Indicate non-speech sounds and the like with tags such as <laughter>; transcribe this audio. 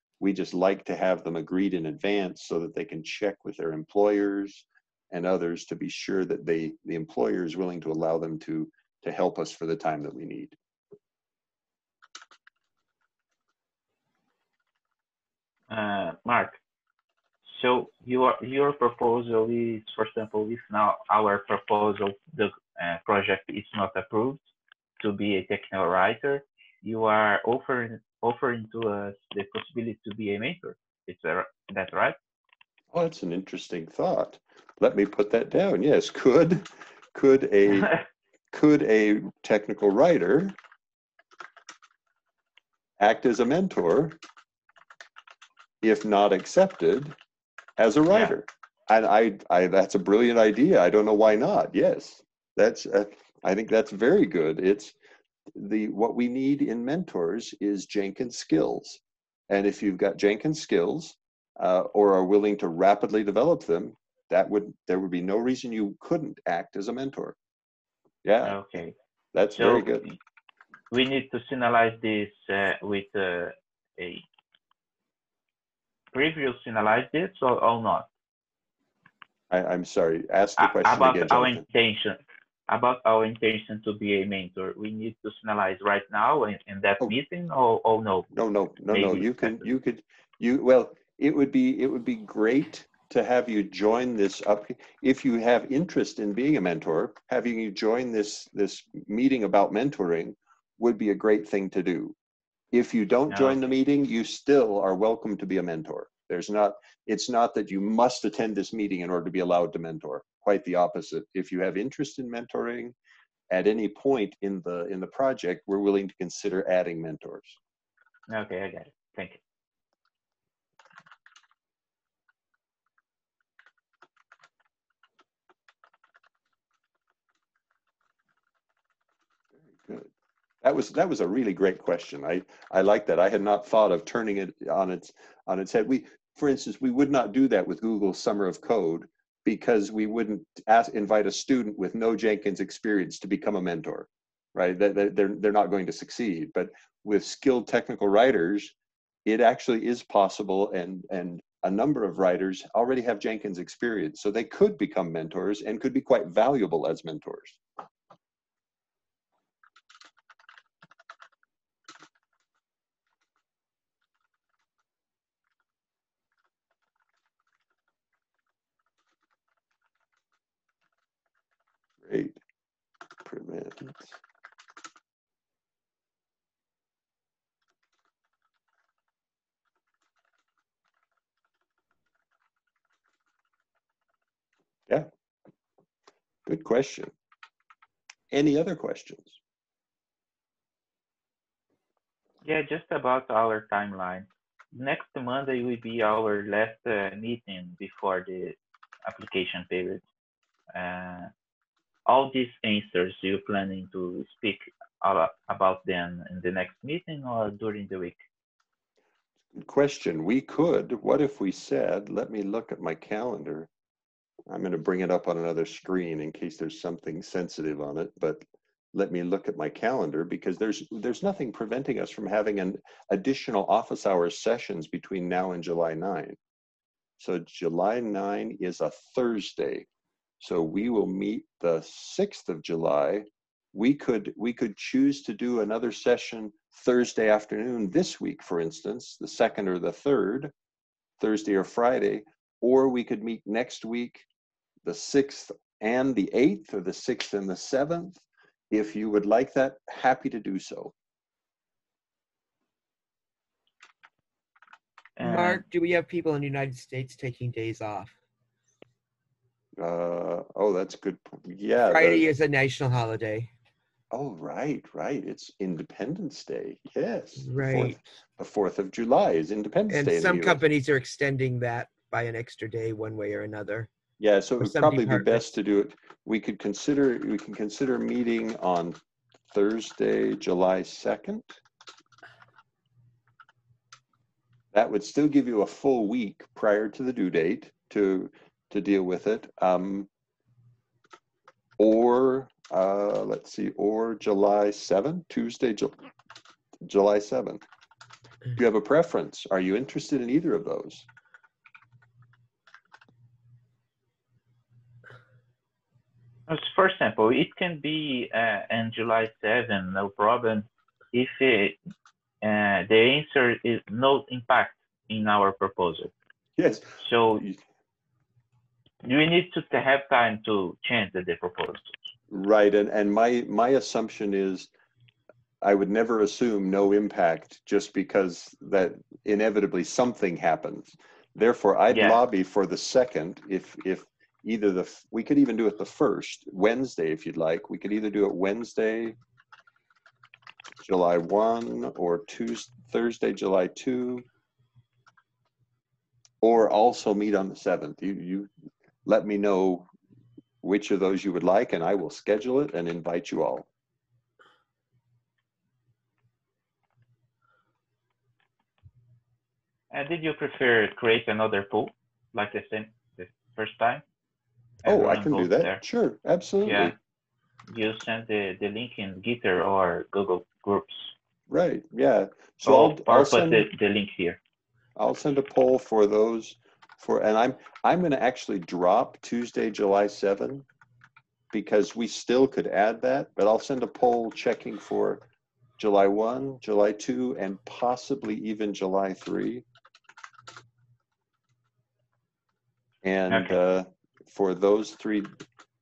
We just like to have them agreed in advance so that they can check with their employers and others to be sure that they the employer is willing to allow them to to help us for the time that we need. Uh, Mark, so your your proposal is, for example, if now our proposal, the uh, project is not approved to be a technical writer, you are offering offering to us the possibility to be a mentor. Is that right? oh that's an interesting thought let me put that down yes could could a <laughs> could a technical writer act as a mentor if not accepted as a writer and I, I that's a brilliant idea i don't know why not yes that's uh, i think that's very good it's the what we need in mentors is Jenkins skills. And if you've got Jenkins skills uh, or are willing to rapidly develop them, that would there would be no reason you couldn't act as a mentor. Yeah, Okay. that's So very good. we need to signalize this uh, with uh, a preview signalize this or, or not? I, I'm sorry. Ask the question about again, our Jonathan. intention about our intention to be a mentor we need to signalize right now in, in that Oh. meeting or, or no No, no, no, no. You can, you could, you, well, it would be, it would be great to have you join this up. If you have interest in being a mentor, having you join this, this meeting about mentoring would be a great thing to do. If you don't join the meeting, you still are welcome to be a mentor. There's not, it's not that you must attend this meeting in order to be allowed to mentor. Quite the opposite. If you have interest in mentoring at any point in the, in the project, we're willing to consider adding mentors. okay i got it thank you That was that was a really great question. I I like that. I had not thought of turning it on its on its head. We, for instance, we would not do that with Google Summer of Code because we wouldn't ask invite a student with no Jenkins experience to become a mentor, right? That they're they're not going to succeed. But with skilled technical writers, it actually is possible, and and a number of writers already have Jenkins experience, so they could become mentors and could be quite valuable as mentors. Great. Prevent. Yeah. Good question. Any other questions? yeah just about our timeline next monday will be our last uh, meeting before the application period all these answers you planning to speak about, them in the next meeting or during the week Good question. We could, what if we said, let me look at my calendar. I'm going to bring it up on another screen in case there's something sensitive on it, but let me look at my calendar because there's there's nothing preventing us from having an additional office hours sessions between now and July 9. So July 9 is a Thursday. So we will meet the 6th of July. We could we could choose to do another session Thursday afternoon this week, for instance, the second or the third, Thursday or Friday, or we could meet next week, the 6th and the 8th, or the 6th and the 7th. If you would like that, happy to do so. Mark, do we have people in the United States taking days off? Uh, oh, that's good. Yeah. the- Friday is a national holiday. Oh, right, right. It's Independence Day. Yes. fourth- Right. The 4th of July is Independence And Day. the some companies are extending that by an extra day one way or another. Yeah, so it would probably be best to do it, we could consider, we can consider meeting on Thursday, July 2nd. That would still give you a full week prior to the due date to, to deal with it. Um, Or, uh, let's see, or July 7, Tuesday, Ju- July 7th. Do you have a preference? Are you interested in either of those? As For example, it can be uh, on July 7, no problem, if it, uh, the answer is no impact in our proposal. Yes. So you- we need to to have time to change the, the proposal. Right, and, and my, my assumption is I would never assume no impact just because that inevitably something happens. Therefore, I'd Yeah. lobby for the second if, if either the, we could even do it the first, Wednesday if you'd like. We could either do it Wednesday, July 1 or Tuesday, Thursday, July 2. Or also meet on the 7th. You, you let me know which of those you would like, and I will schedule it and invite you all. And did you prefer create another pool like the same the first time? Everyone oh, I can do that. There. Sure, absolutely. Yeah. You send the, the link in Gitter or Google Groups. Right. Yeah. So I'll, I'll, I'll put the, the link here. I'll send a poll for those for, and I'm, I'm gonna actually drop Tuesday, July seven because we still could add that, but I'll send a poll checking for July one, July two, and possibly even July three. And, Okay. uh, for those three,